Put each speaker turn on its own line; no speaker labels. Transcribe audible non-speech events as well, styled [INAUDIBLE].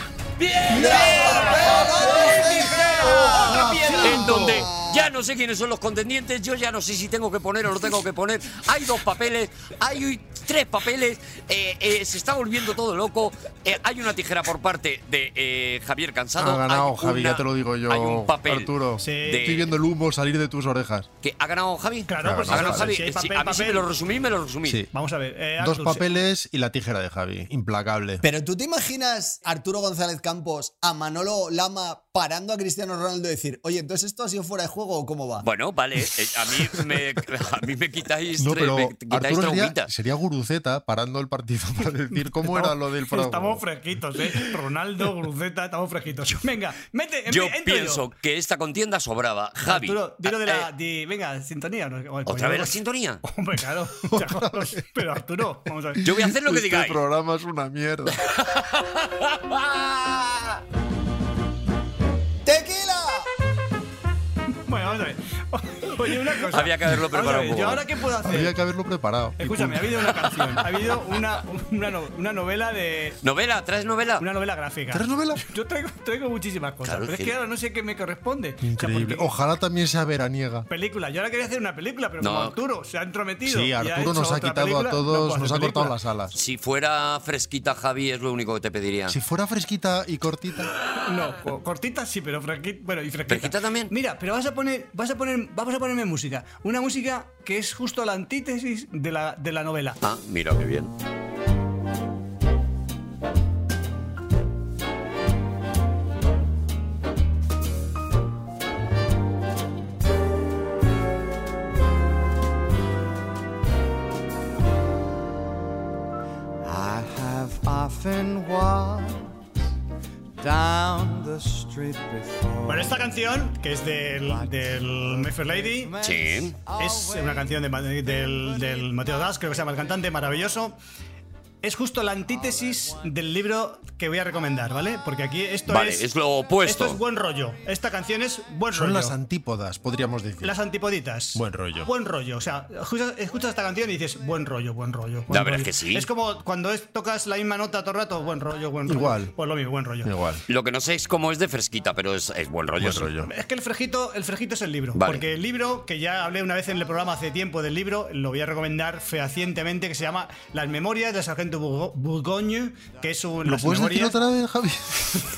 ¡Bien! En donde ya no sé quiénes son los contendientes, yo ya no sé si tengo que poner o no tengo que poner. Hay dos papeles, hay hoy tres papeles, eh, eh, se está volviendo todo loco. eh, hay una tijera por parte de eh, Javier Cansado.
Ha ganado
hay
Javi,
una-
ya te lo digo yo,
Hay un papel
Arturo.
Sí.
de-
Estoy viendo el humo salir de tus orejas.
que ha ganado Javi.
Claro, pues
ha ganado
eso,
Javi.
si hay
Sí,
papel,
a mí sí me
papel.
lo resumí, me lo resumí.
Sí.
Vamos a ver. eh, Artur,
Dos
sí.
papeles y la tijera de Javi. Implacable.
Pero tú te imaginas a Arturo González Campos, a Manolo Lama parando a Cristiano Ronaldo y decir, oye, entonces esto ha sido fuera de juego o cómo va?
Bueno, vale, eh, a
[LAUGHS]
mí me, a mí me quitáis,
No,
tres-
pero
me quitáis
Arturo
tres
sería,
gomitas.
sería guruceta parando el partido [LAUGHS] para decir cómo era lo del fraude.
Estamos fresquitos, ¿eh?
[LAUGHS]
Ronaldo, Gruceta, estamos fresquitos. [LAUGHS] Venga, mete, em-
Yo
entro
pienso que esta contienda sobraba. Javi.
Arturo, dilo de
eh,
la. di- venga, sintonía. ¿no? Oye, pues
¿Otra
coño,
vez la sintonía?
Hombre,
[LAUGHS]
claro. ya, Pero Arturo, vamos a ver.
Yo voy a hacer lo que
este
digáis.
programa es
[LAUGHS]
una mierda.
¡Tequila!
Bueno, vamos a ver. [LAUGHS] Oye, una cosa.
Había que haberlo
Vamos a
preparado un
ver,
poco
¿Yo
más.
ahora qué puedo hacer?
Había que haberlo preparado. Y
Escúchame, ha habido una canción, ha habido una, una, no- una novela de.
¿Novela? ¿Traes novela?
Una novela gráfica.
¿Tres novelas?
Yo traigo, traigo muchísimas cosas,
Claro,
pero es
que-
que ahora no sé qué me corresponde. O sea,
Increíble.
porque-
Ojalá también sea veraniega.
Película. Yo ahora quería hacer una película, pero
No.
como Arturo se ha entrometido.
Sí,
y ha
Arturo
hecho
nos ha
otra
quitado
película,
a
no
todos,
puedo
nos ha
hacer
cortado
película.
las alas.
Si fuera fresquita, Javi, es lo único que te pediría.
Si fuera fresquita y cortita.
No, co- cortita sí, pero franquita. Bueno, y fresquita.
¿Fresquita también?
Mira, pero vas a poner, vas a poner, vamos a ponerme música. Una música que es justo la antítesis de la, de la novela.
Ah, mira qué bien.
I have often walked down the street before.
Bueno, esta canción, que es del, del Mayfair Lady,
Sí.
es una canción de Ma- del, del Mateo Das, creo que se llama el cantante, maravilloso. Es justo la antítesis del libro que voy a recomendar, ¿vale? Porque aquí esto
Vale,
es.
es lo opuesto.
Esto es buen rollo. Esta canción es buen
Son
rollo.
las antípodas, podríamos decir.
Las antipoditas.
Buen rollo.
Buen rollo. O sea, escuchas, escuchas esta canción y dices, buen rollo, buen rollo. buen
La verdad
rollo".
es que sí.
Es como cuando es- tocas la misma nota todo el rato, buen rollo, buen rollo.
Igual.
Pues lo mismo, buen rollo.
Igual.
Lo que no sé es cómo es de fresquita, pero es, es buen rollo.
Pues,
Buen
sí.
rollo.
Es que el frejito, el frejito es el libro.
Vale.
Porque el libro, que ya hablé una vez en el programa hace tiempo del libro, lo voy a recomendar fehacientemente, que se llama Las Memorias del Sargento Burgo- Burgoño, que es un.
¿Lo
las
puedes decir
memorias-
otra vez,